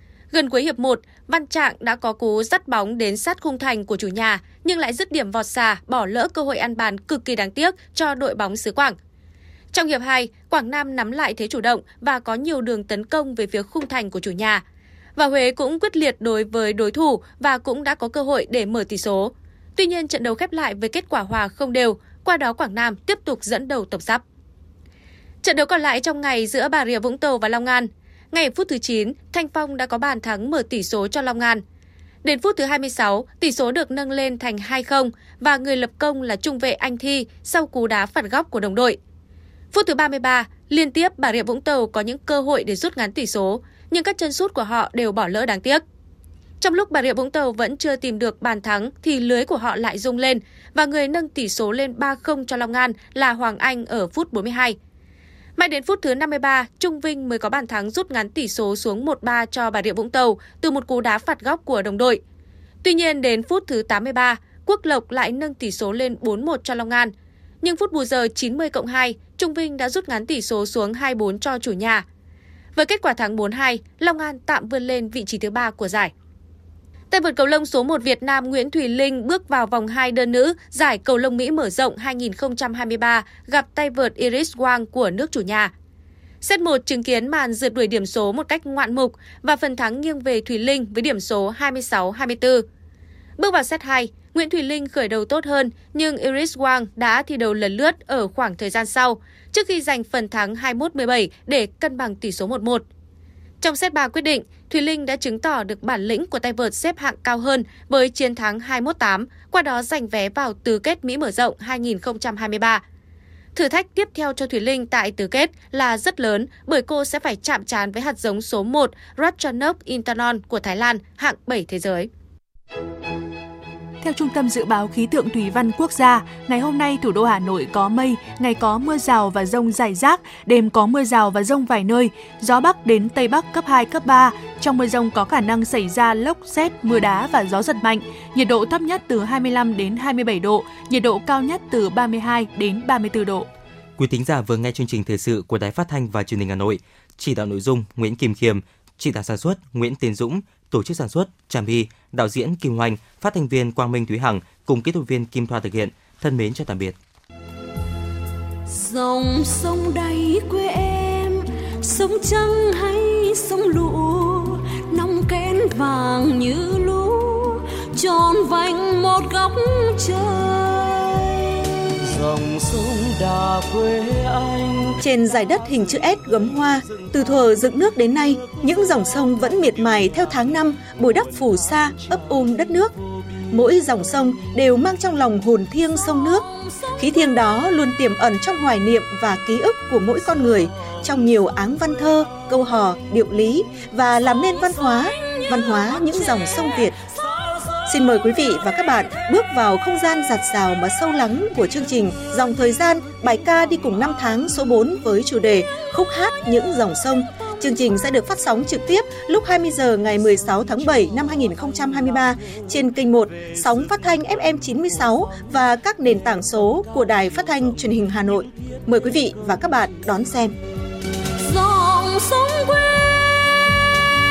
Gần cuối hiệp 1, Văn Trạng đã có cú dắt bóng đến sát khung thành của chủ nhà, nhưng lại dứt điểm vọt xa, bỏ lỡ cơ hội ăn bàn cực kỳ đáng tiếc cho đội bóng xứ Quảng. Trong hiệp 2, Quảng Nam nắm lại thế chủ động và có nhiều đường tấn công về phía khung thành của chủ nhà. Và Huế cũng quyết liệt đối với đối thủ và cũng đã có cơ hội để mở tỷ số. Tuy nhiên trận đấu khép lại với kết quả hòa không đều, qua đó Quảng Nam tiếp tục dẫn đầu tổng sắp. Trận đấu còn lại trong ngày giữa Bà Rịa Vũng Tàu và Long An. Ngay phút thứ 9, Thanh Phong đã có bàn thắng mở tỷ số cho Long An. Đến phút thứ 26, tỷ số được nâng lên thành 2-0 và người lập công là trung vệ Anh Thi sau cú đá phạt góc của đồng đội. Phút thứ 33, liên tiếp Bà Rịa Vũng Tàu có những cơ hội để rút ngắn tỷ số, nhưng các chân sút của họ đều bỏ lỡ đáng tiếc. Trong lúc Bà Rịa Vũng Tàu vẫn chưa tìm được bàn thắng thì lưới của họ lại rung lên và người nâng tỷ số lên 3-0 cho Long An là Hoàng Anh ở phút 42. Mãi đến phút thứ 53, Trung Vinh mới có bàn thắng rút ngắn tỷ số xuống 1-3 cho Bà Rịa Vũng Tàu từ một cú đá phạt góc của đồng đội. Tuy nhiên đến phút thứ 83, Quốc Lộc lại nâng tỷ số lên 4-1 cho Long An. Nhưng phút bù giờ 90 cộng 2, Trung Vinh đã rút ngắn tỷ số xuống 2-4 cho chủ nhà. Với kết quả thắng 4-2, Long An tạm vươn lên vị trí thứ ba của giải. Tay vợt cầu lông số 1 Việt Nam Nguyễn Thùy Linh bước vào vòng 2 đơn nữ giải cầu lông Mỹ mở rộng 2023 gặp tay vợt Iris Wang của nước chủ nhà. Set 1 chứng kiến màn rượt đuổi điểm số một cách ngoạn mục và phần thắng nghiêng về Thùy Linh với điểm số 26-24. Bước vào set 2, Nguyễn Thùy Linh khởi đầu tốt hơn nhưng Iris Wang đã thi đấu lần lướt ở khoảng thời gian sau trước khi giành phần thắng 21-17 để cân bằng tỷ số 1-1. Trong set 3 quyết định, Thùy Linh đã chứng tỏ được bản lĩnh của tay vợt xếp hạng cao hơn với chiến thắng 21-8, qua đó giành vé vào tứ kết Mỹ mở rộng 2023. Thử thách tiếp theo cho Thùy Linh tại tứ kết là rất lớn bởi cô sẽ phải chạm trán với hạt giống số 1 Ratchanok Intanon của Thái Lan, hạng 7 thế giới. Theo Trung tâm Dự báo Khí tượng Thủy văn Quốc gia, ngày hôm nay thủ đô Hà Nội có mây, ngày có mưa rào và rông rải rác, đêm có mưa rào và rông vài nơi, gió Bắc đến Tây Bắc cấp 2, cấp 3. Trong mưa rông có khả năng xảy ra lốc, xét, mưa đá và gió giật mạnh. Nhiệt độ thấp nhất từ 25 đến 27 độ, nhiệt độ cao nhất từ 32 đến 34 độ. Quý thính giả vừa nghe chương trình thời sự của Đài Phát thanh và Truyền hình Hà Nội. Chỉ đạo nội dung Nguyễn Kim Khiêm, chỉ đạo sản xuất Nguyễn Tiến Dũng, tổ chức sản xuất Trà My, đạo diễn Kim Hoành, phát thanh viên Quang Minh Thúy Hằng cùng kỹ thuật viên Kim Thoa thực hiện. Thân mến chào tạm biệt. Dòng sông đầy quê em, sông trắng hay sông lũ, nóng kén vàng như lũ, tròn vành một góc trời. Dòng sông đà quê anh Trên giải đất hình chữ S gấm hoa, từ thuở dựng nước đến nay, những dòng sông vẫn miệt mài theo tháng năm bồi đắp phù sa, ấp ôm đất nước. Mỗi dòng sông đều mang trong lòng hồn thiêng sông nước. Khí thiêng đó luôn tiềm ẩn trong hoài niệm và ký ức của mỗi con người, trong nhiều áng văn thơ, câu hò, điệu lý và làm nên văn hóa, văn hóa những dòng sông Việt. Xin mời quý vị và các bạn bước vào không gian giặt rào mà sâu lắng của chương trình Dòng Thời gian, bài ca đi cùng năm tháng số 4 với chủ đề Khúc hát những dòng sông Chương trình sẽ được phát sóng trực tiếp lúc 20 giờ ngày 16 tháng 7 năm 2023 trên kênh 1 sóng phát thanh FM 96 và các nền tảng số của Đài Phát thanh Truyền hình Hà Nội. Mời quý vị và các bạn đón xem. Dòng sông quê